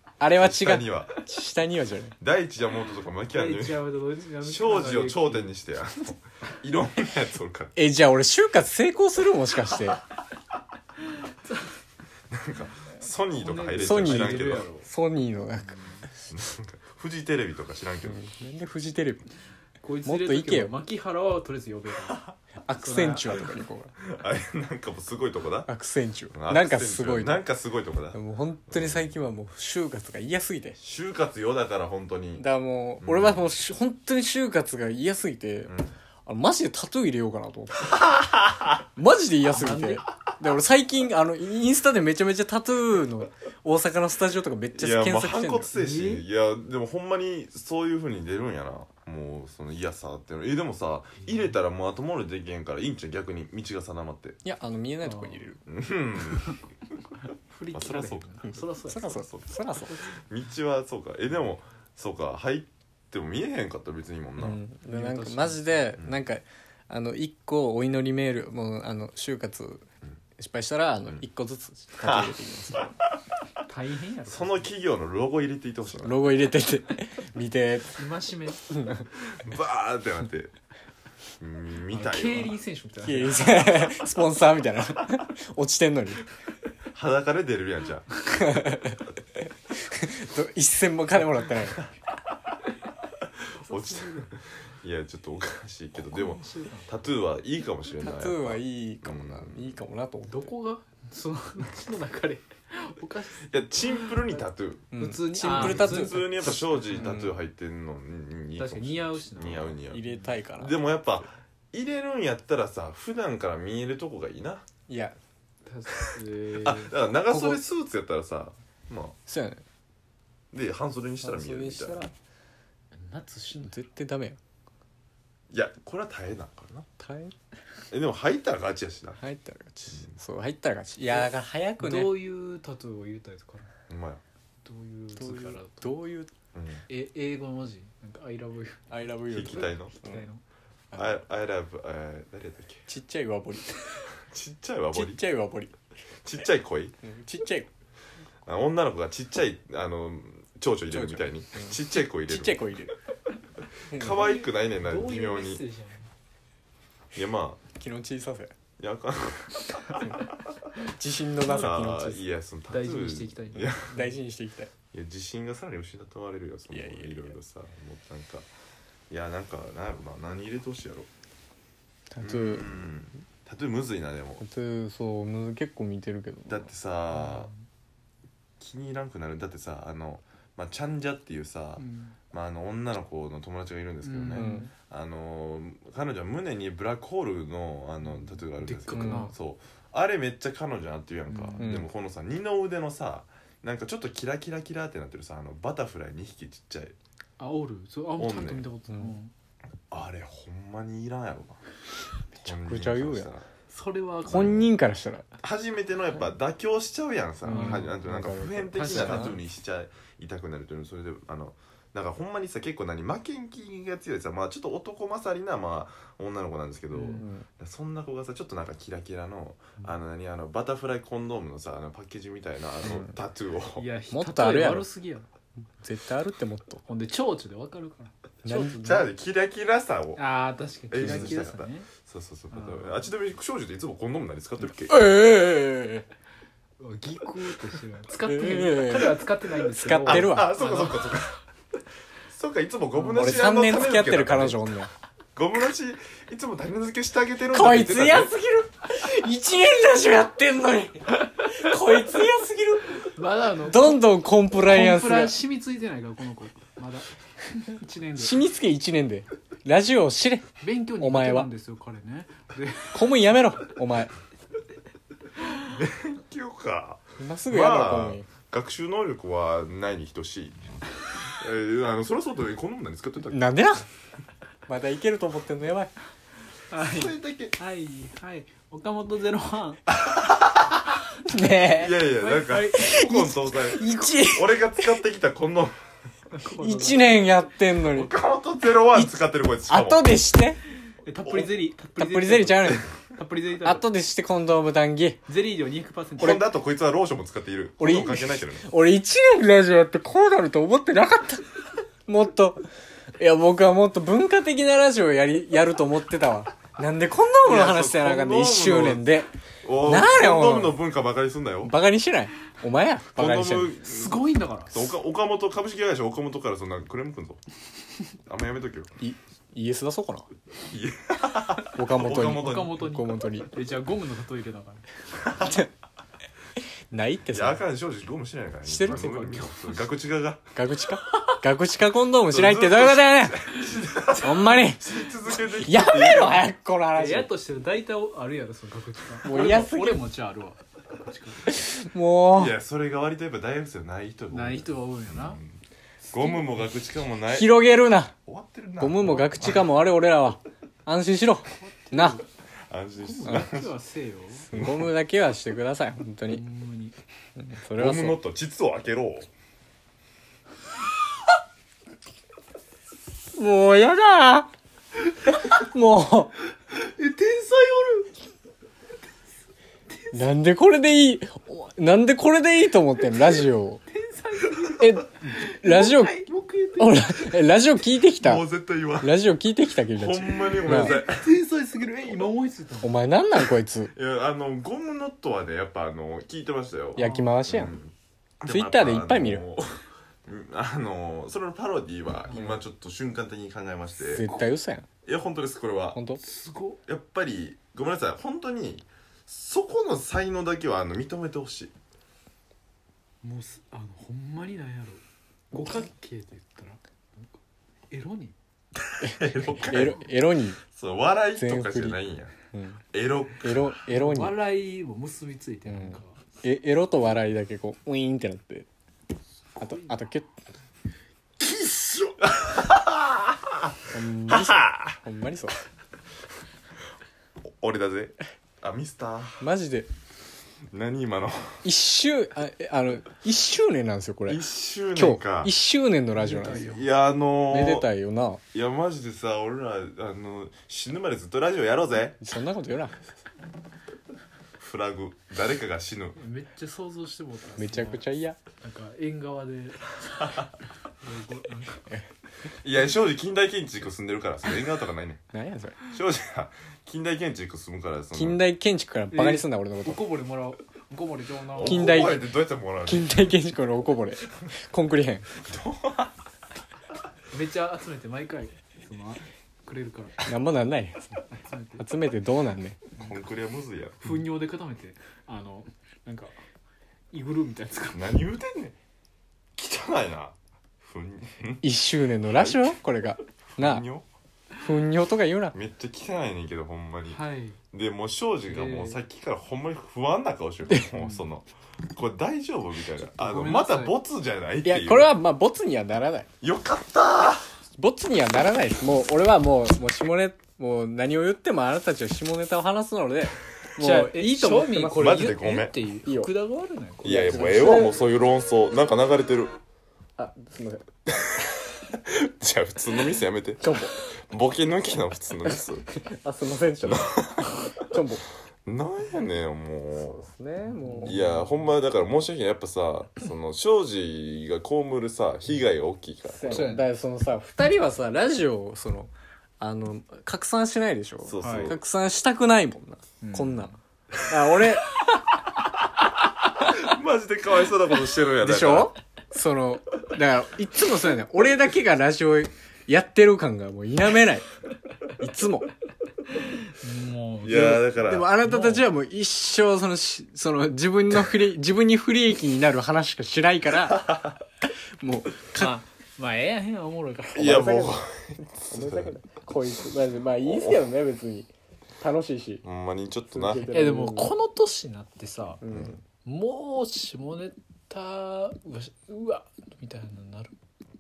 あれはう違下にうは下にはじゃない第一山本とか牧原紀之庄庄司を頂点にしてあのいろんなやつおるからえじゃあ俺就活成功するもしかしてソニーとか入れてソるニー知らんけいるどやろソニーのなんか フジテレビとか知らんけどなんでフジテレビこいつもっといけよ牧原はとりあえず呼べよアクセンチュアとかに行こうあれなんかもうすごいとこだかアクセンチュアなんかすごいなもんかすごいとこだう本当に最近はもう就活が嫌すぎて就活よだから本当にだからもう俺はもうし本当に就活が嫌すぎてあのマジでタトゥー入れようかな と思ってマジで嫌すぎてで俺最近あのインスタでめちゃめちゃタトゥーの大阪のスタジオとかめっちいゃや検まあ索してん反骨の精神えいやでもほんまにそういうふうに出るんやなもうその嫌さっていうのえでもさ入れたらもう後戻りできへんからいいんちゃう逆に道が定まっていやあの見えないとこに入れるうん振り切られへんまあそらそなそらそううそやらそうそうそらそう道はそうかえでもそうか入っても見えへんかったら別にいいもんな、うん、で見な落んとかしマジで、うんなんかあの1個お祈りメールもうあの就活失敗したらあのうん1個ずつ立ち入れていきます、大変やろその企業のロゴ入れていってほしいなロゴ入れてて 見て戒めバーってなってうん見た競いわ輪選手みたいな消え スポンサーみたいな落ちてんのに裸で出れるやんじゃん ど一銭も金もらっ てない落ちたいやちょっとおかしいけどでもタトゥーはいいかもしれなタいトゥーはいいかもな、うんいいかもなと思ってどこがその話の中で おかしいいやシンプルにタトゥーうん普通にシンプルタトゥ普通ーにやっぱ庄司タトゥー入ってんのにいいかもしれない確かに似似合合うう似合入れたいかなうでもやっぱ入れるんやったらさ普段から見えるとこがいいないやえあだから長袖スーツやったらさまあそうやねで半袖にしたら見えるみ半袖したいなたら夏しんどい絶対ダメやいやこれは耐えなんからな耐ええでも履いたらガチやしな入ったら勝ちそう入ったら勝ちいやだから早くねどういうタトゥーを入れたいとかあるうまいどういう図どういかうらとかどういううんえ英語の文字なんか「I love you」 「I love you 聞」きたいのみたいの「I, I love えー誰やったっけちっちゃい和彫りちっちゃいわちぼっりちゃい和彫りちっちゃい恋うんちっちゃいあ女の子がちっちゃいあの蝶々入れるみたいに々うんちっちゃい子入ちれっちゃるい 子入れる可愛くないねんなどう微いう妙メッセにージやねんいやま あ気の小ささやいやあかん自信のなさ気のあ小ーさいやそのタトゥー大事にしていきたいいやさ大事にしていきたいいや自信がさらに失われるよそのいやいやいやろいろさもうなんかいやなんかなんやろな何入れてほしいやろタタトゥーん、タトゥーむずいなでもタトゥーそうむず結構見てるけどだってさ、気に入らんくなるだってさあのまあちゃんじゃっていうさ、うんまあ、あの女の子の友達がいるんですけどね、ううんんあの彼女は胸にブラックホールのあのタトゥーがあるんですけどでっかくなそうあれめっちゃ彼女なっていうやんか、うんでもこのさ二の腕のさなんかちょっとキラキラキラってなってるさあのバタフライ2匹ちっちゃいあおるそうあおんねもうちゃんと見たことない、うんうんあれほんまにいらんやろなめちゃくちゃ言うやんそれは本人からしたら初めてのやっぱ妥協しちゃうやんさ、うんはなんていうのなんかわかる普遍的なタトゥーにしちゃいたくなるというのそれであのなんかほんまにさ結構何負けん気が強いさまあちょっと男勝りなまあ女の子なんですけど、うんそんな子がさちょっとなんかキラキラのあの何あのバタフライコンドームのさあのパッケージみたいなあのうんタトゥーをいやもっとあるやろ例え悪すぎやろ絶対あるってもっとほんで蝶々でわかるから蝶々何じゃあキラキラさをああ確かにキラキラさねそうそうそうあーバタフライあちなみに少女っていつもコンドーム何使ってるっけええギクーとしてる使ってえるえ彼は使ってないんですけど使ってるわあそうかそうかそうかそうかいつもゴムな俺し3の年付き合ってる種彼付けだ女おんねんゴムなしいつも種付けしてあげてるんだっこて言いってつたね嫌すぎる一年ラジオやってんのにこいつ嫌すぎるまだあのどんどんコンプライアンスコンプがラ染みついてないからこの子まだ一年染でみつけ1年でラジオを知れ勉強にお行っ前てはたんですよ彼ねで公務員やめろお前っていうか今すぐやめろま公あ務員学習能力はないに等しいえーあのそりゃそうだよねコンドーム何使ってたっけなんでなまだいけると思ってんのやばいそはれだけいはいはい岡本ゼロワンねいやいやなんかはい古今東え西1俺が使ってきたこの一年やってんのに岡本ゼロワン使ってるこいつしかも後でしてえたっぷりゼリーたっぷりゼリーちゃうねんうたっぷりゼリーだ後でしてコンドーム談義ゼリー量200%これだとこいつはローションも使っている俺コンドーム関係ないけどね俺一年ラジオやってこうなると思ってなかった。もっと。いや、僕はもっと文化的なラジオやり、やると思ってたわ。なんでこんなもの話してなあかんねんいや一そう周年で。おなーんやコンおいドームの文化ばかりすんなよバカにしない。お前や。コンバカドにしないー。ムすごいんだから岡岡本株式会社岡本からそんなクレームくんぞあんまやめとけよい、イエス出そうかな。いや岡本に。岡岡本本に岡本に。えじゃあゴムの例え入れだからないっていやあさ。かん正直ゴムしてないからねしてるまあゴムそうガクチカがガクチカガクチカコンドームしないってどういうことやねんほんまに。続けてきてやめろ早くこのい話や。やとしてる大体あるやろその学力もう嫌すぎる俺も俺もじゃあるわ学力も、いうやそれが割とやっぱ大学生ない人が多ない人が多いよなゴムもガクチカもない終広げるな。わってるなゴムもガクチカもあれ俺らは。安心しろ。な。安心し今日はせえよゴムだけはしてください本当ほにんまにそれゴはムそのうと膣を開けろもうやだもえ天才おるうなんでこれでいいおなんでこれでいいと思ってんのラジオを天才すぎるえラジオもう一回言っておらえラ ジオ聞いてきたもう絶対言わんラジオ聞いてきた君たほちんまにごめんなさい天才すぎるえ今思いついたお前なんなんこいついやあのゴムノットはねやっぱあの聞いてましたよ焼き回しやうんんも Twitter でいっぱい見るやっぱあのうんあのそれのパロディは今ちょっと瞬間的に考えまして絶対嘘やんいや本当ですこれは本当すごっやっぱりごめんなさい本当にそこの才能だけはあの認めてほしいもうすあのほんまになんやろ五角形と言ったらエロに エロエロに、 そう笑いとかじゃないんやうん、エロエロエロに笑いも結びついてなんか、えエロと笑いだけこうウィーンってなってあとあとキュッきっしょほんまにそうほんまにそう俺だぜあミスターマジで何今の一周あえあの一周年なんですよこれ1周今年か日一周年のラジオなんですよいやあのー、めでたいよないやマジでさ俺らあの死ぬまでずっとラジオやろうぜそんなこと言うなフラグ誰かが死ぬめっちゃ想像してもうためちゃくちゃ嫌なんか縁側で なんかいや庄司近代建築住んでるからそれ縁側とかないねなんやそれ庄司が近代建築住むからその近代建築からバカにすんな俺のおことこぼれもらおうおこぼれ上納お近代お前ってどうやってもら うの近代建築のおこぼれコンクリ編めっちゃ集めて毎回そのくれるからなんもなんないやん集めて集めてどうなんねコンクリはむずいやろ糞尿で固めてあのなんかイグルーみたいなやつか何言うてんねん汚いなふんん一周年のラジオこれがなあふんよ糞尿とか言うなめっちゃ汚いねんけどほんまに、はいでもう庄司がもうさっきからほんまに不安な顔してる、もうそのこれ大丈夫みたいなあのごめんまなさたいボツじゃないっいていうやこれはまあボツにはならないよかったボツにはならないですもう俺はもうもう下ネもう何を言ってもあなたたちは下ネタを話すの でもういいと思ってますれマジでごめん言っていいいいよ福田が悪いのよこれいやいやもうええわもうそういう論争なんか流れてる あすいませんじゃあ普通のミスやめてちょんぼボケ抜きの普通のミスあすいませんでし たねちょんぼなんやねんもねもうういやほんまだから申し訳ないやっぱさその庄司が被るさ被害が大きいからそうやそうやねねだからそのさ2人はさラジオをそのあの拡散しないでしょそうそう、はい拡散したくないもんな、んこんなんあ 俺マジでかわいそうなことしてるんやでしょそのだからいつもそうやね俺だけがラジオやってる感がもう否めないいつももういやだからでもあなたたちはもう一生そのしその自分の不利自分に不利益になる話しかしないからもうまあまあええやへんおもろいからいやもうこいつまあいいっすけどね別に楽しいしほんまにちょっとなえでもこの年になってさうん、もう下ネタうわしうわみたいなのなる